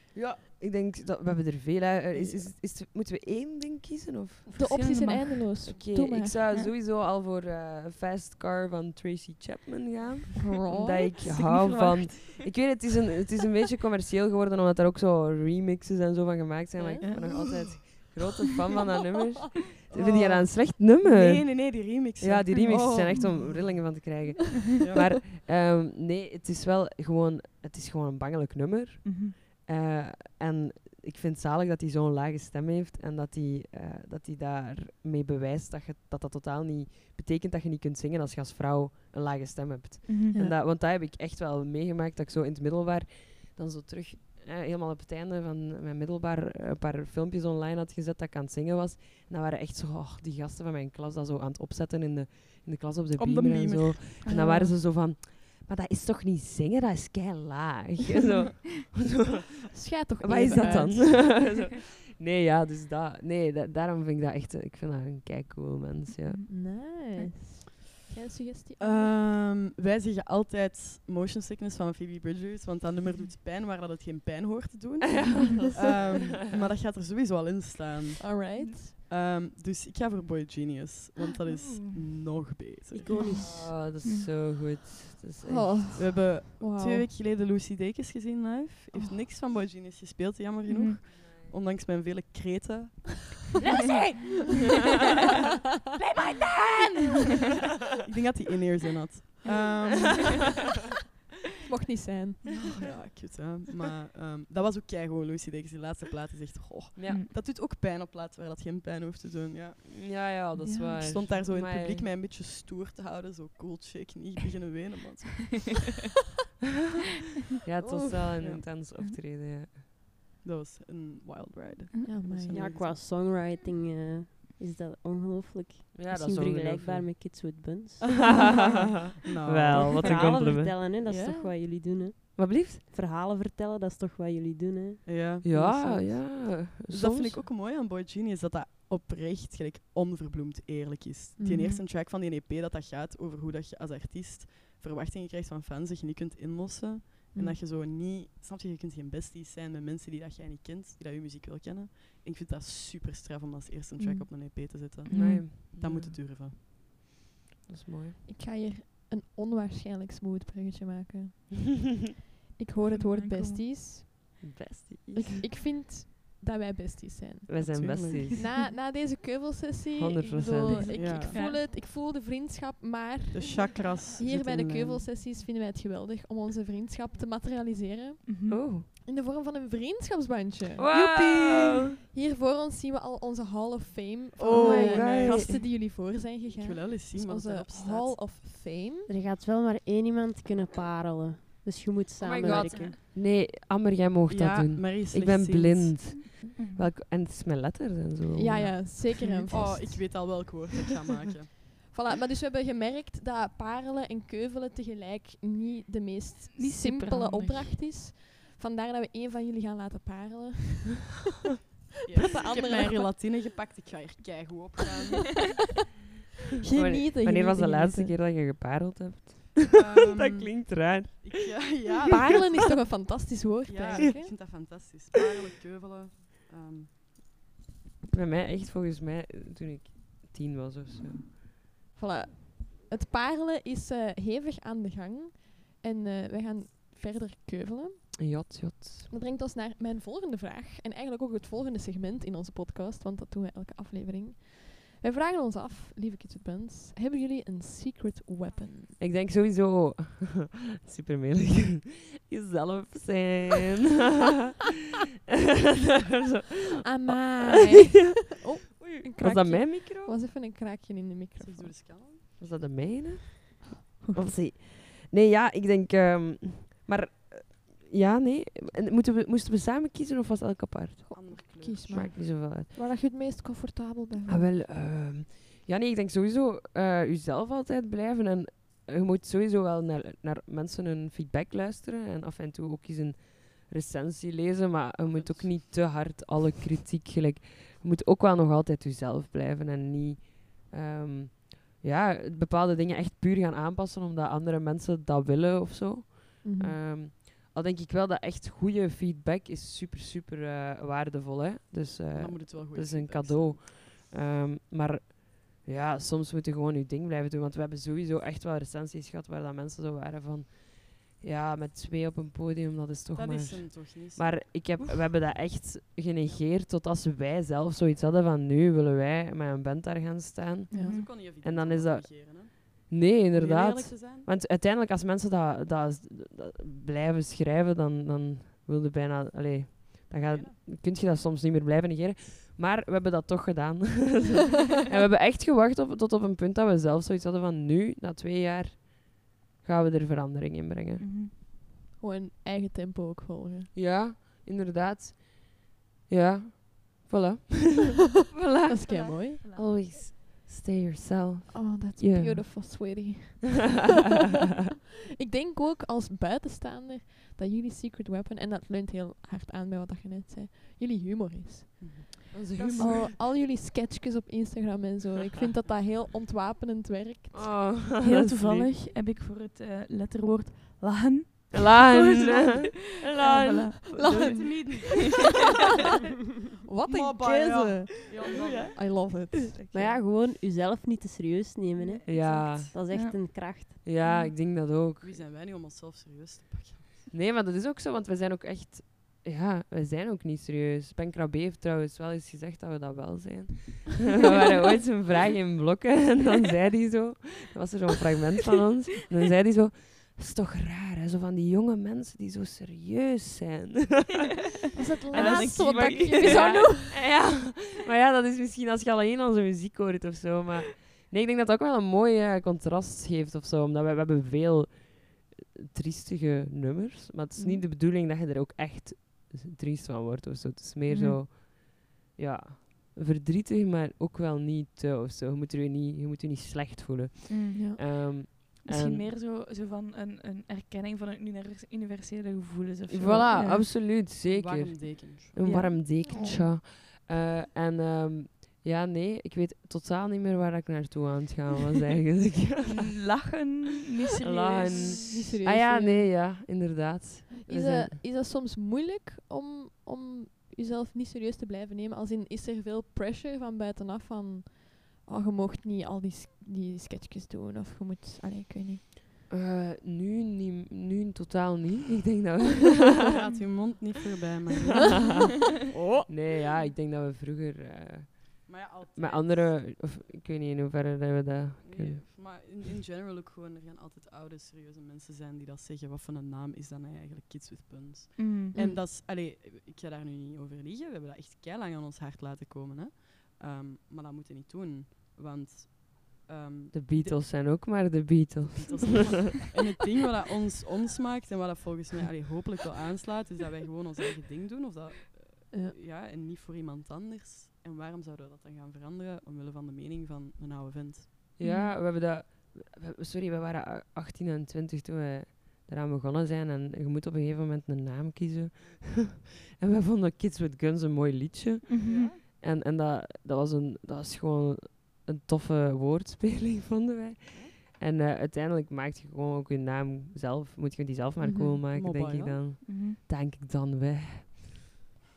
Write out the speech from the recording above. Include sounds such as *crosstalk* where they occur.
Ja, ik denk dat we hebben er veel. Hè. Er Is, is, is, moeten we één ding kiezen? Of? De opties zijn eindeloos. Oké, Doe maar. ik zou Ja. sowieso al voor eh, Fast Car van Tracy Chapman gaan. Omdat ik hou van... Ik weet, het is, een, het is een beetje commercieel geworden, omdat er ook zo remixes en zo van gemaakt zijn. Maar ik Ja. ben nog altijd grote fan van dat nummer. Vind je dat een slecht nummer? Nee, nee, nee, die remix. Ja, die remixes Oh. zijn echt om rillingen van te krijgen. *laughs* Ja. Maar ehm, nee, het is wel gewoon, het is gewoon een bangelijk nummer. Mhm. Eh, en ik vind het zalig dat hij zo'n lage stem heeft en dat hij, eh, dat hij daarmee bewijst dat, je, dat dat totaal niet betekent dat je niet kunt zingen als je als vrouw een lage stem hebt. Mhm. En dat, want dat heb ik echt wel meegemaakt, dat ik zo in het middelbaar dan zo terug, eh, helemaal op het einde van mijn middelbaar, eh, een paar filmpjes online had gezet dat ik aan het zingen was. En dat waren echt zo, oh, die gasten van mijn klas dat zo aan het opzetten in de, in de klas op de Op de beamer en zo. En dan waren ze zo van, maar dat is toch niet zingen, dat is kei laag. En *laughs* zo. Zo. Schijt toch Wat is dat dan? *laughs* Zo. *laughs* nee, ja, dus dat, nee, da- daarom vind ik dat echt, ik vind dat een kei cool mens, ja. Nice. Geen suggestie? Ehm, wij zeggen altijd motion sickness van Phoebe Bridgers, want dat nummer doet pijn waar dat het geen pijn hoort te doen. Ehm, maar dat gaat er sowieso al in staan. Alright. Ehm, dus ik ga voor Boy Genius, want dat is Oeh. nog beter. Iconisch. Oh, dat is zo goed. Dat is echt- Oh, We hebben twee weken geleden Lucy Dekes gezien live. Heeft niks van Boy Genius gespeeld, jammer genoeg. Mhm. Ondanks mijn vele kreten. *laughs* Lucy! *laughs* Play my Ik denk dat hij in-ears in had. *laughs* Ehm, Mocht niet zijn. ja, kut hè. Maar ehm, dat was ook keigoed, Lucy. Die laatste plaat is echt... goh, Ja. Mhm. dat doet ook pijn op plaatsen waar dat geen pijn hoeft te doen. Ja. ja, ja, dat is Ja. waar. Ik stond daar zo in het Maar- publiek mij een beetje stoer te houden. Zo cool chick, niet beginnen wenen. Man. *laughs* Ja, het was Oef. wel een Ja. intens optreden, ja. Dat was een wild ride. Ja, maar Ja, Ja, qua songwriting eh, is dat ongelooflijk. Ja, dat Misschien is vergelijkbaar met Kids with Buns. *laughs* Nou, Wel, wat een Verhalen compliment. vertellen, hè, dat is Ja. toch wat jullie doen. Hè. Wat blieft? Verhalen vertellen, dat is toch wat jullie doen. Hè. Ja, Ja, ja. Dus dat vind ik ook mooi aan Boy Genius, dat dat oprecht gelijk onverbloemd eerlijk is. Die Mhm. eerste track van die EP, dat dat gaat over hoe dat je als artiest verwachtingen krijgt van fans dat je niet kunt inlossen. En dat je zo niet... Snap je, je kunt geen besties zijn met mensen die dat jij niet kent, die dat je muziek wil kennen. Ik vind dat super straf om als eerste track Mhm. op een EP te zetten. Nee. Dat Ja, moet het durven. Dat is mooi. Ik ga hier een onwaarschijnlijk smooth bruggetje maken. *laughs* Ik hoor het woord besties. Besties. Ik, ik vind dat wij besties zijn. Wij zijn Natuurlijk. besties. Na, na deze keuvelsessie, 100%. ik, bedoel, ik, Ja. ik voel het, ik voel de vriendschap, maar De chakras. hier bij de lijn. keuvelsessies vinden wij het geweldig om onze vriendschap te materialiseren. Oh. in de vorm van een vriendschapsbandje. Wow. Hier voor ons zien we al onze Hall of Fame van Oh, de nice. gasten die jullie voor zijn Ik gegaan. wil wel eens zien Dus wat onze erop staat. Hall of Fame. Er gaat wel maar één iemand kunnen parelen. Dus je moet Oh samenwerken. Nee, Amber, jij mocht ja, dat doen. Ik ben blind. Mhm. Welk, en het is met letters en zo. Ja, ja, zeker en *laughs* Oh, vast. ik weet al welk woord ik ga maken. *laughs* Voilà, maar dus we hebben gemerkt dat parelen en keuvelen tegelijk niet de meest Niet simpele opdracht is. Vandaar dat we één van jullie gaan laten parelen. *laughs* Yes. de Ik heb andere mijn *laughs* relatine gepakt. Ik ga hier keigoed op gaan. *laughs* Genieten, Wanneer was de laatste keer dat je gepareld hebt? Ehm, *laughs* dat klinkt raar. Ik, ja, ja, Parelen is toch een fantastisch woord Ja, eigenlijk, ik vind dat fantastisch. Parelen, keuvelen. ehm, Bij mij echt volgens mij eh, toen ik tien was of zo. Voilà. het parelen is eh, hevig aan de gang. En eh, wij gaan verder keuvelen. Jot, jot. Dat brengt ons naar mijn volgende vraag. En eigenlijk ook het volgende segment in onze podcast, want dat doen we elke aflevering. Wij vragen ons af, lieve Kids with Buns, hebben jullie een secret weapon? Ik denk sowieso... *laughs* Super melig. *laughs* Jezelf zijn. *laughs* Zo. Amai. oh, een Was dat mijn micro? was even een kraakje in de scanner. Was dat de mijne? Of zie- Nee, ja, ik denk... ehm, maar... eh, ja, nee. En Moeten we, moesten we samen kiezen of was elk apart? Kies maar. Maakt niet zoveel uit. Waar dat je het meest comfortabel bent. Ah, wel, ehm, ja, nee, ik denk sowieso eh jezelf altijd blijven. En je moet sowieso wel naar, naar mensen hun feedback luisteren. En af en toe ook eens een recensie lezen. Maar je moet ook niet te hard alle kritiek gelijk. Je moet ook wel nog altijd jezelf blijven. En niet ehm, ja, bepaalde dingen echt puur gaan aanpassen omdat andere mensen dat willen of zo. Mhm. Ehm, al denk ik wel dat echt goede feedback is super, super eh, waardevol. Hè? Dus eh, Dan moet het wel goed dat is een cadeau. Ehm, maar ja, soms moet je gewoon je ding blijven doen. Want we hebben sowieso echt wel recensies gehad waar dat mensen zo waren van... Ja, met twee op een podium, dat is toch Dat maar... is hem toch niet. Maar ik heb, we hebben dat echt genegeerd tot als wij zelf zoiets hadden van nu willen wij met een band daar gaan staan. Ja. Dat is ook al niet En dan is dat- negeren. Nee, Om heel eerlijk inderdaad. te zijn. Want uiteindelijk, als mensen dat, dat, dat blijven schrijven, dan, dan wil je bijna... Allee, dan gaat, kun je dat soms niet meer blijven negeren. Maar we hebben dat toch gedaan. *laughs* en we hebben echt gewacht op, tot op een punt dat we zelf zoiets hadden van nu, na twee jaar, gaan we er verandering in brengen. Mhm. Gewoon eigen tempo ook volgen. Ja, inderdaad. Ja, voilà. *laughs* *laughs* Dat voilà. is kei mooi. Always stay yourself. Oh, that's beautiful, sweetie. *laughs* ik denk ook als buitenstaander dat jullie secret weapon, en dat leunt heel hard aan bij wat dat je net zei, jullie humor is. *laughs* Onze is- humor. Al, al jullie sketchjes op Instagram en zo. Ik vind dat dat heel ontwapenend werkt. Oh, Heel *laughs* toevallig heb ik voor het eh, letterwoord lachen. Laan. Laan. Laan. Wat een keuze. I love it. Maar ja, gewoon jezelf niet te serieus nemen. Hè. Ja, Dat is echt Ja. een kracht. ja, ik denk dat ook. Wie zijn wij nu om onszelf serieus te pakken? Nee, maar dat is ook zo, want we zijn ook echt... Ja, we zijn ook niet serieus. Ben Krabbe heeft trouwens wel eens gezegd dat we dat wel zijn. *laughs* we waren ooit zo'n vraag in blokken en dan zei hij zo... Dat was er zo'n fragment van ons. En dan zei hij zo... Dat is toch raar, hè? Zo van die jonge mensen die zo serieus zijn. *laughs* Dat is het laatste wat ik, je zou *laughs* doen. *laughs* ja, maar ja, dat is misschien als je alleen onze muziek hoort of zo. Maar nee, ik denk dat dat ook wel een mooi eh, contrast geeft of zo. Omdat we, we hebben veel triestige nummers. Maar het is Mhm. niet de bedoeling dat je er ook echt triest van wordt of zo. Het is meer Mhm. zo, ja, verdrietig, maar ook wel niet te of zo. Je moet, er je niet, je moet je niet slecht voelen. Mm. Ja. Ehm, Misschien en- meer zo, zo van een, een erkenning van een univers- universele gevoelens of zo. Voilà, Ja. absoluut, zeker. Warm dekentje. Een Ja. warm dekentje. Eh, en ehm, ja, nee, ik weet totaal niet meer waar ik naartoe aan het gaan was eigenlijk. *laughs* Lachen, niet serieus. Lachen. Niet serieus. ah ja, nee, ja, inderdaad. Is, zijn- dat, is dat soms moeilijk om, om jezelf niet serieus te blijven nemen? Als in, is er veel pressure van buitenaf van... Oh, je mocht niet al die, die sketchjes doen. Of je moet... Allee, ik weet niet. Eh, nu, niet, nu totaal niet. Ik denk dat *laughs* Gaat uw mond niet voorbij, maar... we... *laughs* Nee, ja, ik denk dat we vroeger eh, maar ja, altijd. met andere... Of ik weet niet in hoeverre dat we dat Nee, maar in, in general ook gewoon, er gaan altijd oude, serieuze mensen zijn die dat zeggen. Wat voor een naam is dat nou eigenlijk? Kids with Puns. Mm. En dat is, allee, ik ga daar nu niet over liegen. We hebben dat echt lang aan ons hart laten komen. Hè. Ehm, maar dat moeten we niet doen. Want ehm, De Beatles zijn ook maar de Beatles. En het ding wat dat ons, ons maakt en wat dat volgens mij allee, hopelijk wel aanslaat, is dat wij gewoon ons eigen ding doen. Of dat, eh, Ja. ja, en niet voor iemand anders. En waarom zouden we dat dan gaan veranderen omwille van de mening van een oude vent? Ja, we hebben dat... we- sorry, we waren a- 18 en 20 toen we eraan begonnen zijn. En je moet op een gegeven moment een naam kiezen. *laughs* en we vonden Kids with Guns een mooi liedje. Mhm. En, en dat, dat, was een, dat was gewoon een toffe woordspeling, *laughs* vonden wij. En eh, uiteindelijk maak je gewoon ook je naam zelf. Moet je die zelf maar Mhm. cool maken, denk ik dan. Mhm. Denk ik dan wij.